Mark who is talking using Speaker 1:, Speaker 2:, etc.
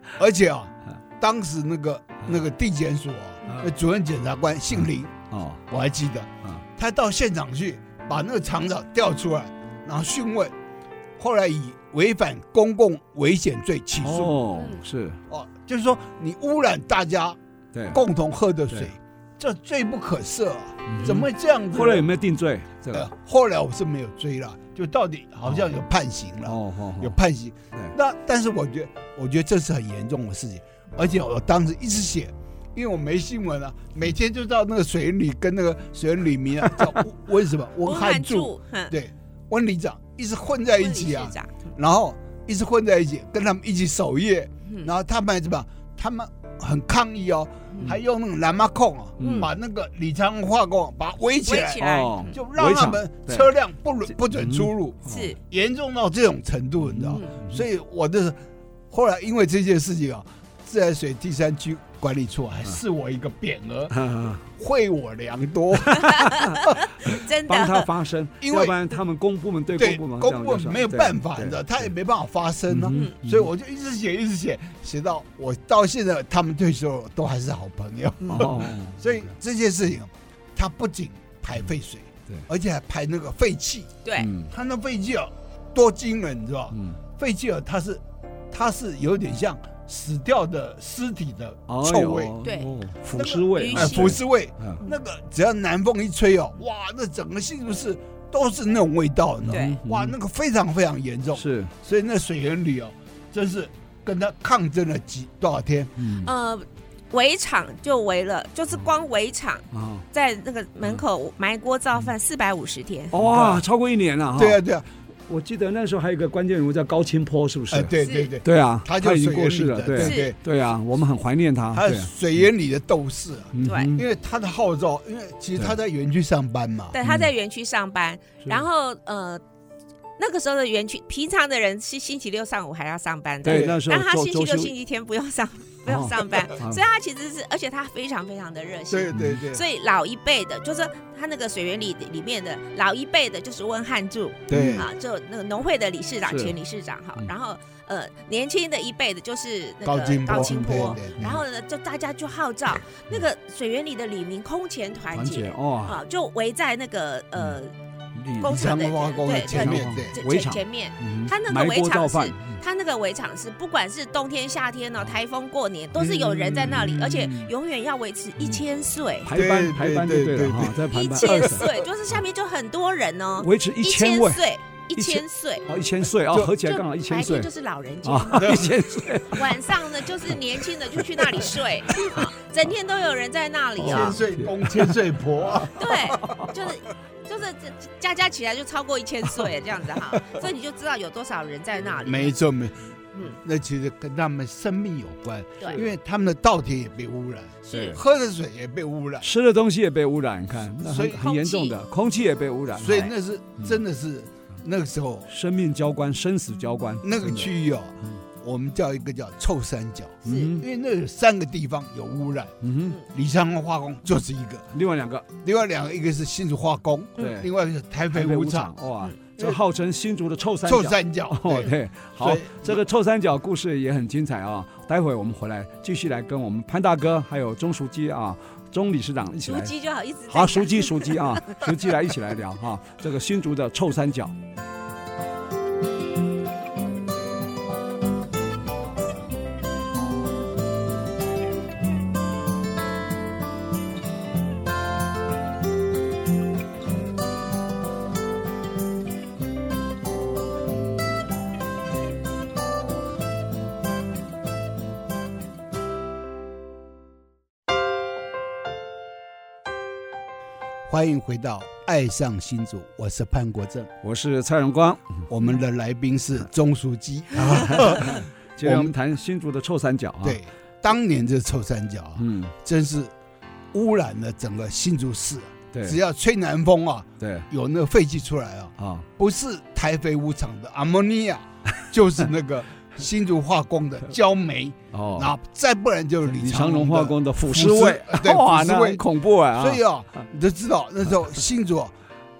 Speaker 1: 而且啊，
Speaker 2: 嗯
Speaker 1: 当时那个那个地检署啊，那主任检察官姓林，
Speaker 2: 哦
Speaker 1: 我还记得
Speaker 2: 嗯，
Speaker 1: 他到现场去把那个厂长调出来，然后讯问，后来以违反公共危险罪起诉。
Speaker 2: 哦是
Speaker 1: 哦，就是说你污染大家
Speaker 2: 对，
Speaker 1: 共同喝的水
Speaker 2: 对，
Speaker 1: 这罪不可赦啊！
Speaker 2: 嗯
Speaker 1: 怎么会这样子？
Speaker 2: 后来有没有定罪？这个
Speaker 1: 呃，后来我是没有追了，就到底好像有判刑了。
Speaker 2: 哦哦
Speaker 1: 啊有判刑
Speaker 2: 对。
Speaker 1: 那但是我觉得，我觉得这是很严重的事情，而且我当时一直写，因为我没新闻啊，每天就到那个水里跟那个水里民啊，叫温 温什么温汉柱，，
Speaker 3: 嗯，
Speaker 1: 对，温里长一直混在一起啊，然后一直混在一起，跟他们一起守夜，
Speaker 3: 嗯
Speaker 1: 然后他们还怎么样？他们很抗议哦，还用那个蓝马控啊，
Speaker 2: 嗯
Speaker 1: 把那个李长龙化工把围起
Speaker 3: 围
Speaker 1: 来
Speaker 3: 起，来
Speaker 2: 哦，
Speaker 1: 就让他们
Speaker 2: 对
Speaker 1: 车辆不准不准
Speaker 2: 嗯
Speaker 1: 出入，
Speaker 3: 是，
Speaker 1: 严重到这种程度，你知道吗？
Speaker 3: 嗯
Speaker 1: 所以我的后来因为这件事情啊，自来水第三区管理处还
Speaker 2: 嗯
Speaker 1: 赐我一个匾额，惠我良多。
Speaker 3: 真
Speaker 2: 帮他
Speaker 3: 的，
Speaker 2: 发声，
Speaker 1: 因为
Speaker 2: 要不然他们公部门 对
Speaker 1: 对，
Speaker 2: 公部门
Speaker 1: 公部门没有办法的，他也没办法发声啊。
Speaker 2: 嗯
Speaker 1: 所以我就一直写，一直写，写到我到现在，他们对我都还是好朋友。
Speaker 2: 哦，
Speaker 1: 所以这件事情，他不仅排废水，
Speaker 2: 对
Speaker 1: 而且还排那个废气。
Speaker 3: 对，
Speaker 2: 嗯
Speaker 1: 他那废气啊，多惊人，你知道吧？
Speaker 2: 嗯，
Speaker 1: 废气啊，它是它是有点像死掉的尸体的
Speaker 2: 哦
Speaker 1: 臭味，
Speaker 3: 对，
Speaker 2: 腐尸味，
Speaker 3: 那
Speaker 1: 哎，
Speaker 3: 个
Speaker 1: 腐尸味。
Speaker 2: 嗯，
Speaker 1: 那个只要南风一吹哦，哇，那整个新竹市都是那种味道，你知道吗？
Speaker 3: 对
Speaker 1: 哇，那个非常非常严重，
Speaker 2: 是，
Speaker 1: 所以那水源里哦，真是跟他抗争了几多少天，
Speaker 2: 嗯
Speaker 3: 呃，围场就围了，就是光围场
Speaker 2: 啊，
Speaker 3: 在那个门
Speaker 2: 嗯
Speaker 3: 口埋锅造饭四百五十天，
Speaker 2: 哇，超过一年了哈。
Speaker 1: 对啊，，对啊，
Speaker 2: 我记得那时候还有一个关键人物叫高清坡，是不是
Speaker 1: 哎，？对
Speaker 3: 是
Speaker 1: 对对，
Speaker 2: 对啊，
Speaker 1: 他就是
Speaker 2: 已经
Speaker 1: 水
Speaker 2: 过
Speaker 1: 源
Speaker 2: 世
Speaker 1: 里
Speaker 2: 了，
Speaker 1: 的，
Speaker 2: 对
Speaker 3: 是
Speaker 1: 对，
Speaker 2: 对啊，我们很怀念他，
Speaker 1: 他
Speaker 2: 对
Speaker 1: 是
Speaker 2: 啊，
Speaker 1: 水源里的斗士啊，
Speaker 2: 嗯哼
Speaker 1: 因为他的号召，因为其实他在园区上班嘛，
Speaker 3: 对，他在园区上班，然后呃，那个时候的园区，平常的人是星期六上午还要上班的，
Speaker 2: 对那时候
Speaker 3: 但他
Speaker 2: 周
Speaker 3: 星期
Speaker 2: 周
Speaker 3: 六、
Speaker 2: 休
Speaker 3: 星期天不用上，不用上 班，
Speaker 2: 啊
Speaker 3: 所以他其实是，而且他非常非常的热心。
Speaker 1: 对对对
Speaker 3: 嗯所以老一辈的，就是他那个水源里里面的老一辈的，就是温汉柱
Speaker 1: 对
Speaker 3: 啊，就那个农会的理事长、
Speaker 2: 是
Speaker 3: 前理事长哈
Speaker 2: 嗯。
Speaker 3: 然后呃，年轻的一辈的，就是那
Speaker 1: 高
Speaker 3: 个
Speaker 1: 金波
Speaker 3: 高清波
Speaker 1: 对对对。
Speaker 3: 然后呢，就大家就号召那个水源里的李明空前团
Speaker 2: 团结
Speaker 3: 结
Speaker 2: 哦，
Speaker 3: 啊，就围在那个呃
Speaker 2: 李
Speaker 3: 工厂
Speaker 1: 长
Speaker 3: 的
Speaker 1: 光花公的
Speaker 3: 对
Speaker 1: 前面
Speaker 2: 对
Speaker 1: 对
Speaker 3: 前
Speaker 2: 围场
Speaker 3: 前面，
Speaker 2: 嗯
Speaker 3: 他那个
Speaker 2: 埋
Speaker 3: 围
Speaker 2: 锅
Speaker 3: 场
Speaker 2: 造饭
Speaker 3: 是他那个围场是不管是冬天、夏天哦，台风、过年都是有人在那里
Speaker 2: 嗯，
Speaker 3: 而且永远要维持一千岁，
Speaker 2: 排班
Speaker 1: 对
Speaker 2: 排班就
Speaker 1: 对
Speaker 2: 对
Speaker 1: 对
Speaker 2: 了哈，在排
Speaker 3: 一
Speaker 2: 班
Speaker 3: 千
Speaker 2: 20
Speaker 3: 岁就是下面就很多人哦，
Speaker 2: 维持一
Speaker 3: 一
Speaker 2: 千位
Speaker 3: 岁，一
Speaker 2: 一千
Speaker 3: 千岁。
Speaker 2: 哦，一千岁哦，
Speaker 1: 就
Speaker 2: 合起来刚好一
Speaker 3: 就
Speaker 2: 千
Speaker 3: 白
Speaker 2: 岁
Speaker 3: 天就是老人家，
Speaker 2: 啊， 一千岁，
Speaker 3: 晚上呢就是年轻的就去那 里睡，啊，整天都有人在那里
Speaker 1: 千
Speaker 3: 哦。
Speaker 1: 岁公千岁婆 啊，
Speaker 3: 对，就是就是这加加起来就超过一千岁这样子 哈，所以你就知道有多少人在那里。
Speaker 1: 没错没错，
Speaker 3: 嗯，
Speaker 1: 那其实跟他们生命有关，因
Speaker 3: 对，
Speaker 1: 为他们的稻田也被污染，
Speaker 3: 是
Speaker 1: 喝的水也被污染，
Speaker 2: 吃的东西也被污染，看那
Speaker 1: 所
Speaker 2: 很
Speaker 1: 以
Speaker 2: 很严重的，空气也被污染，
Speaker 1: 所以
Speaker 2: 哈
Speaker 1: 那是真的是那个时候
Speaker 2: 生命交关，生死交关，
Speaker 1: 那个
Speaker 2: 真的
Speaker 1: 区域哦
Speaker 2: 嗯，
Speaker 1: 我们叫一个叫臭三角，
Speaker 3: 是
Speaker 2: 嗯
Speaker 1: 因为那有三个地方有污染，
Speaker 2: 嗯哼，
Speaker 1: 李昌龙化工就是一个，
Speaker 2: 另外两个
Speaker 1: 另外两个一个是新竹化工，
Speaker 2: 对
Speaker 1: 嗯另外一个是台北
Speaker 2: 台
Speaker 1: 五
Speaker 2: 五
Speaker 1: 厂
Speaker 2: 厂哇
Speaker 3: 嗯，
Speaker 2: 这号称新竹的臭三角
Speaker 1: 臭。三角。
Speaker 2: 哦，
Speaker 1: 对
Speaker 2: 对，好
Speaker 1: 所以，
Speaker 2: 这个臭三角故事也很精彩啊！待会我们回来继续来跟我们潘大哥还有钟淑基啊、钟理事长一起
Speaker 3: 熟
Speaker 2: 来，
Speaker 3: 记就好，一直在
Speaker 2: 好，
Speaker 3: 讲
Speaker 2: 熟基熟基啊， 熟基来一起来聊哈、这个新竹的臭三角。
Speaker 1: 欢迎回到《爱上新竹》，我是潘国正，
Speaker 2: 我是蔡荣光，
Speaker 1: 我们的来宾是钟 书记。
Speaker 2: 今天我们谈新竹的臭三角啊。，
Speaker 1: 对，当年这臭三角啊，
Speaker 2: 嗯，
Speaker 1: 真是污染了整个新竹市。只
Speaker 2: 对
Speaker 1: 要吹南风啊，
Speaker 2: 对
Speaker 1: 有那个废气出来啊，
Speaker 2: 啊，
Speaker 1: 不是台肥五厂的阿莫尼亚， 就是那个新竹化工 的焦煤，
Speaker 2: 哦，
Speaker 1: 那再不然就是李
Speaker 2: 李
Speaker 1: 长
Speaker 2: 长
Speaker 1: 荣
Speaker 2: 荣
Speaker 1: 化
Speaker 2: 化
Speaker 1: 工。
Speaker 2: 工的腐
Speaker 1: 腐
Speaker 2: 尸
Speaker 1: 尸
Speaker 2: 味，
Speaker 1: 对
Speaker 2: 哇，
Speaker 1: 腐尸
Speaker 2: 那
Speaker 1: 味
Speaker 2: 很恐怖啊！
Speaker 1: 所以啊，你都知道那时候新竹啊